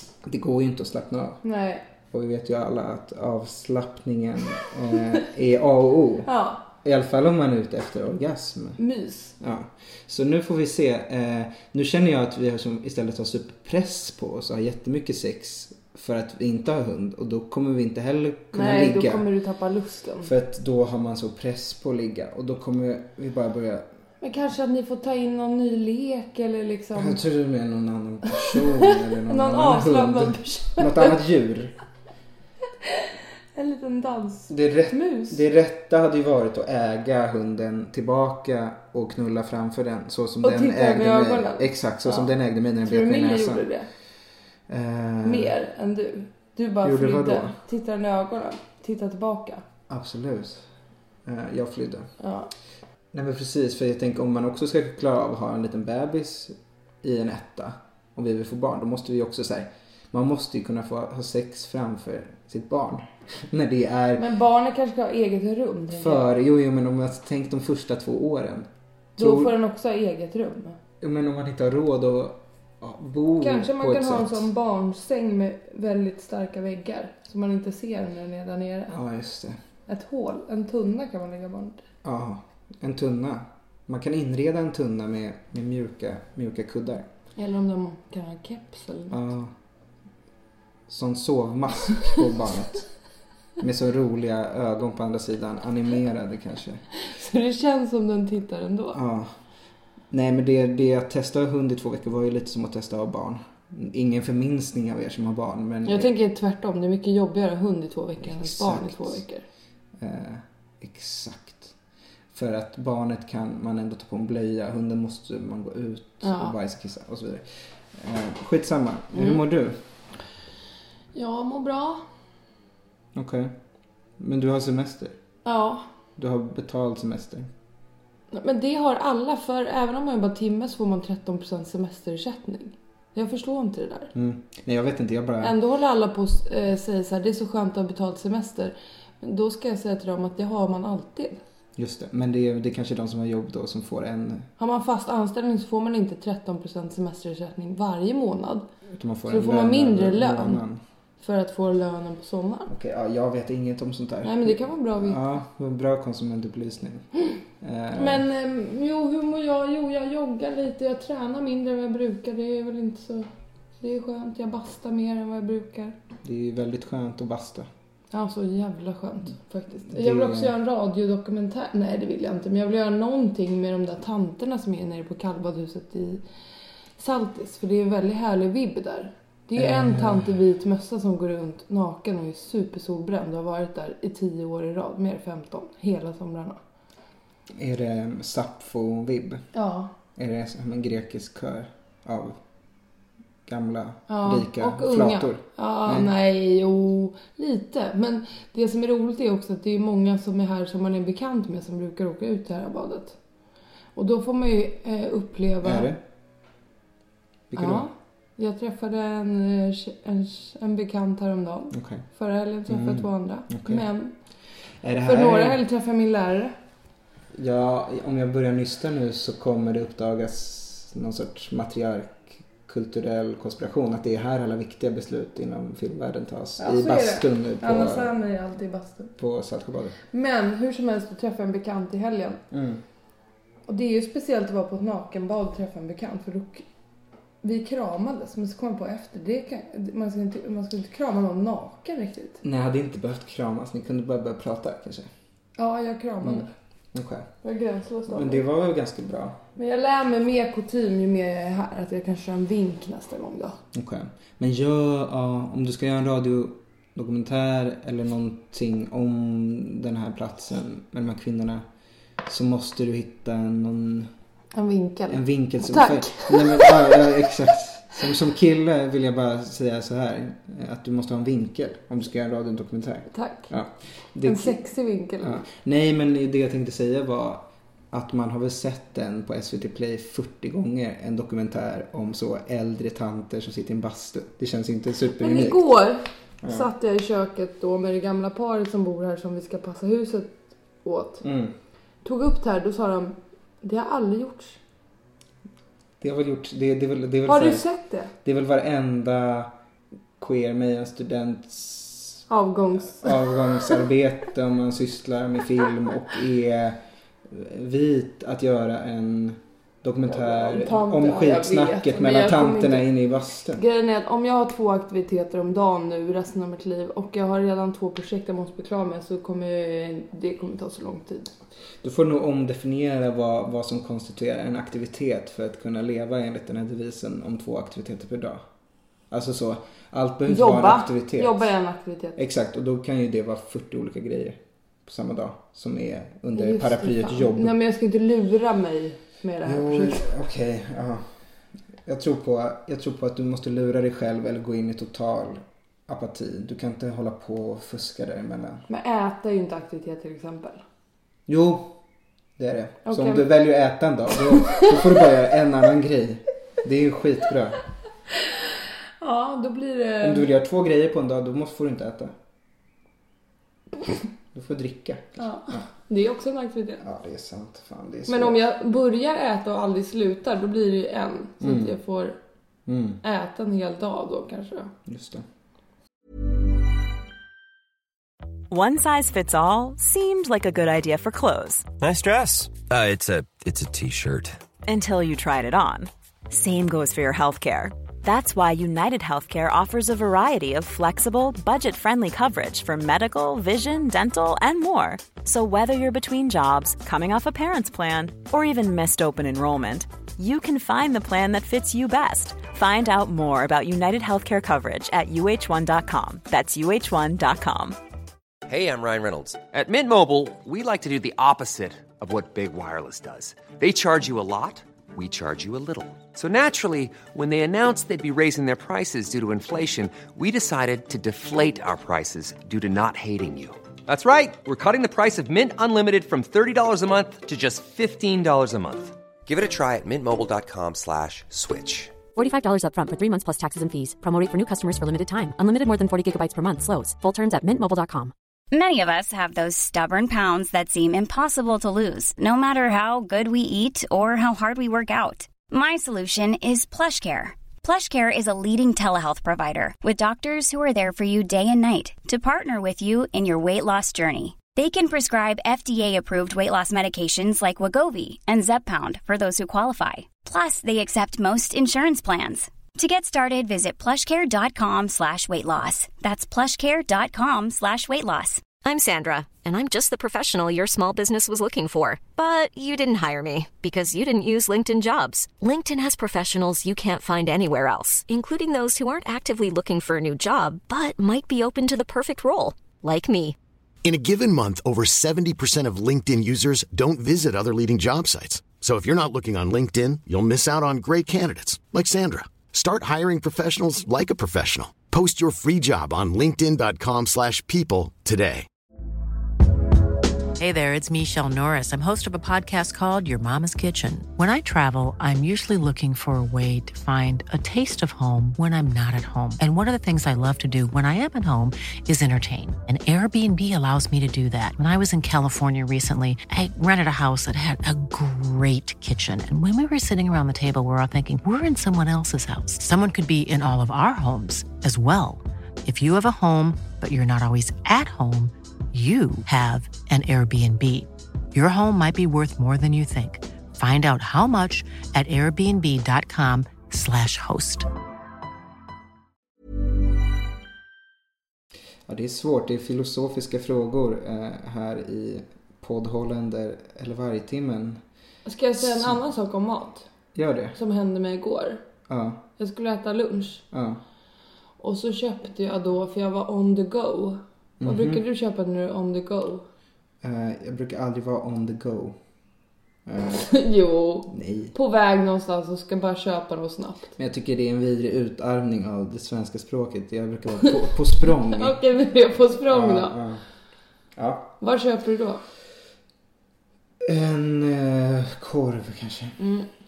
Det går ju inte att slappna av. Nej. Och vi vet ju alla att avslappningen eh, är A och O. Ja, I alla fall om man är ute efter orgasm. mys. Ja. Så nu får vi se. Eh, nu känner jag att vi har som istället har superpress på oss och har jättemycket sex för att vi inte har hund. Och då kommer vi inte heller kunna Nej, ligga. då kommer du tappa lusten. För att då har man så press på att ligga och då kommer vi bara börja... Men kanske att ni får ta in någon ny lek eller liksom. Jag tror du menar någon annan person eller någon, Någon annan hund. avslappnad person. Något annat djur. En liten dans. Det, rätt, Mus. det rätta hade ju varit att äga hunden tillbaka och knulla framför den så som Och den titta ägde med mig. ögonen. Exakt, så Ja. som den äggde mig när den Tror du bet mig i Mille näsan. gjorde det? Eh, Mer än du. Du bara Gjorde vadå? flydde. Tittar den i ögonen. Tittar tillbaka. Absolut. Eh, jag flydde. Ja. Nej men precis, för jag tänker om man också ska klara av att ha en liten bebis i en etta och vi vill få barn, då måste vi också säga man måste ju kunna få ha sex framför sitt barn. När det är Men barnen kanske ska ha eget rum? tänker jag. för, jo, jo men om man tänker de första två åren. Då tror- får den också ha eget rum. Jo, Men om man inte har råd att ja, bo Kanske man Oh, på kan ett ha en sätt. sån barnsäng med väldigt starka väggar. Så man inte ser när den är där nere. Ja, just det. Ett hål, en tunna kan man lägga barnet i. Ja, en tunna. Man kan inreda en tunna med, med mjuka, mjuka kuddar. Eller om de kan ha keps eller något. Ja. Sån sovmask på barnet. Med så roliga ögon på andra sidan. Animerade kanske. Så det känns som den tittar ändå. Ja. Nej men det, det att testa hund i två veckor var ju lite som att testa att ha barn. Ingen förminskning av er som har barn men Jag tänker tvärtom, det är mycket jobbigare att ha hund i två veckor än ett barn i Exakt. två veckor. eh, exakt. För att barnet kan man ändå ta på en blöja, hunden måste man gå ut Ja. Mm. och bajskissa och så vidare. Eh, skitsamma, hur mår du? Jag mår bra. Okej. Men du har semester? Ja. Du har betald semester? Men det har alla, för även om man jobbar timme så får man 13% semesterersättning. Jag förstår inte det där. Mm. Nej jag vet inte, jag bara... Ändå håller alla på och eh, säger så här, det är så skönt att ha betalt semester. Men då ska jag säga till dem att det har man alltid. Just det, men det är, det är kanske de som har jobb då som får en... Har man fast anställning så får man inte 13% semesterersättning varje månad utan Man får Så då en får man lön mindre över lön. månaden. för att få lönen på sommaren. Okej, ja, jag vet inget om sånt där. Nej men det kan vara bra att veta. Ja, det var en bra konsumentupplysning. Eh, Men ehm, jo, hur mår jag? Jo, jag joggar lite. Jag tränar mindre än vad jag brukar. Det är väl inte så... Det är skönt. Jag bastar mer än vad jag brukar. Det är ju väldigt skönt att basta. Ja, så jävla skönt faktiskt. Det- Jag vill också göra en radiodokumentär. Nej, det vill jag inte. Men jag vill göra någonting med de där tanterna som är nere på kallbadhuset i Saltis. För det är en väldigt härlig vibb där. Det är ju en tant i vit mössa som går runt naken och är supersolbränd och har varit där i tio år i rad, mer 15, hela somrarna. Är det Sappho-vibb? Ja, Är det som en grekisk kör av gamla, Ja, rika och unga. flator? Ja, Nej. nej. jo, lite. Men det som är roligt är också att det är många som är här som man är bekant med som brukar åka ut till det här badet. Och då får man ju eh, uppleva... Är det? Vilka Ja. Jag träffade en, eh, tje- en, tje- en bekant häromdagen. då? Okej. Förra helgen träffade jag två andra. Mm, okej. Men Är det för här... några helger träffade jag min lärare. Ja, om jag börjar nysta nu så kommer det uppdagas någon sorts matriarkkulturell konspiration. Att det är här alla viktiga beslut inom filmvärlden tas. I bastun nu Annars är på, han ju alltid i bastun. på Saltsjöbaden. Men hur som helst, då träffade jag en bekant i helgen. Mm. Och det är ju speciellt att vara på ett nakenbad och träffa en bekant för då vi kramades men så kom jag på efter det kan, man, ska inte, man ska inte krama någon naken riktigt. Ni hade inte behövt kramas, ni kunde bara börja prata kanske. Ja, jag kramade. Okej. Jag är gränslös av Mm. Men det var väl ganska bra. men jag lär mig mer kutym ju mer jag är här att jag kan köra en vink nästa gång då. Okej. Men gör, ja, om du ska göra en radiodokumentär eller någonting om den här platsen med de här kvinnorna så måste du hitta någon, En vinkel. en vinkel som... Tack. För, nej men, ja, ja, exakt. Som, som kille vill jag bara säga så här eh, att du måste ha en vinkel om du ska göra en radiodokumentär. Tack. Ja. Det- En sexig vinkel. Ja. Nej, men det jag tänkte säga var att man har väl sett den på SVT Play 40 gånger, en dokumentär om så äldre tanter som sitter i en bastu. Det känns inte Men superunikt. igår satt jag i köket då med det gamla paret som bor här som vi ska passa huset åt. Mm. Tog upp det här, då sa de det har aldrig gjorts. Det har väl gjort, det, det, är väl, det, är väl Har så du här, sett det? det är väl varenda queer mejan students Avgångs... avgångsarbete om man sysslar med film och är vit att göra en dokumentär Ja, om tanter, om ja, jag vet, skitsnacket men mellan jag kommer tanterna inte- inne i bastun. Grejen är att om jag har två aktiviteter om dagen nu resten av mitt liv och jag har redan två projekt jag måste bli klar med så kommer jag, det kommer ta så lång tid. Du får nog omdefiniera vad, vad som konstituerar en aktivitet för att kunna leva enligt den här devisen om två aktiviteter per dag. Alltså så, allt behöver inte vara en Jobba, aktivitet. jobba är en aktivitet. Exakt, och då kan ju det vara 40 olika grejer på samma dag som är under Just det, paraplyet fan. jobb. Nej men jag ska inte lura mig med det här Jo, projektet. Okej, ja. Jag tror, på, jag tror på att du måste lura dig själv eller gå in i total apati. Du kan inte hålla på och fuska däremellan. Men äta är ju inte aktivitet till exempel. Jo, Det är det. Så Okej. om du väljer att äta en dag, då, då får du bara göra en annan grej. Det är ju skitbra. Ja, då blir Om du det... vill göra två grejer på en dag, då måste, får du inte äta. Du får dricka. Ja. Det är också en aktivitet. Ja, det är sant. Fan, det är Men svårt. om jag börjar äta och aldrig slutar, då blir det ju en. Så Mm. att jag får äta en hel dag då kanske. Just det. One size fits all seemed like a good idea for clothes Nice dress. Uh, it's a it's a t-shirt. until you tried it on. Same goes for your healthcare. That's why United Healthcare offers a variety of flexible, budget friendly coverage for medical, vision, dental, and more. So, whether you're between jobs, coming off a parent's plan, or even missed open enrollment, you can find the plan that fits you best. Find out more about United Healthcare coverage at uh1.com. That's uh1.com. Hey, I'm Ryan Reynolds. At Mint Mobile, we like to do the opposite of what Big Wireless does. They charge you a lot, we charge you a little. So naturally, when they announced they'd be raising their prices due to inflation, we decided to deflate our prices due to not hating you. That's right. We're cutting the price of Mint Unlimited from $30 a month to just $15 a month. Give it a try at mintmobile.com slash switch. $45 upfront for three months plus taxes and fees. Promo rate for new customers for limited time. Unlimited more than 40 gigabytes per month. Slows. Full terms at mintmobile.com. Many of us have those stubborn pounds that seem impossible to lose, no matter how good we eat or how hard we work out. My solution is PlushCare. PlushCare is a leading telehealth provider with doctors who are there for you day and night to partner with you in your weight loss journey. They can prescribe FDA-approved weight loss medications like Wagovi and Zepbound for those who qualify. Plus, they accept most insurance plans. To get started, visit plushcare.com slash weight loss. That's plushcare.com slash weight loss. I'm Sandra, and I'm just the professional your small business was looking for. But you didn't hire me because you didn't use LinkedIn jobs. LinkedIn has professionals you can't find anywhere else, including those who aren't actively looking for a new job but might be open to the perfect role, like me. In a given month, over 70% of LinkedIn users don't visit other leading job sites. So if you're not looking on LinkedIn, you'll miss out on great candidates like Sandra. Start hiring professionals like a professional. Post your free job on linkedin.com/people slash people today. Hey there, it's Michelle Norris. I'm host of a podcast called Your Mama's Kitchen. When I travel, I'm usually looking for a way to find a taste of home when I'm not at home. And one of the things I love to do when I am at home is entertain. And Airbnb allows me to do that. When I was in California recently, I rented a house that had a great kitchen. And when we were sitting around the table, we're all thinking, we're in someone else's house. Someone could be in all of our homes as well. If you have a home, but you're not always at home, you have an Airbnb. Your home might be worth more than you think. Find out how much at airbnb.com/slash host. Ja, det är svårt. Det är filosofiska frågor eh, här i poddhållande eller vargtimmen. Ska jag säga en annan sak om mat? Gör det. Som hände mig igår. Ja, Jag skulle äta lunch. ja. Och så köpte jag då, för jag var on the go. Mhm. Vad brukar du köpa när du är on the go? Eh, jag brukar aldrig vara on the go. jo. Nej. På väg någonstans och ska bara köpa något snabbt. Men jag tycker det är en vidrig utarmning av det svenska språket. Jag brukar vara på, på språng. Okej, nu är jag på språng då. ja. ja. Vad köper du då? En eh, korv kanske. Mm.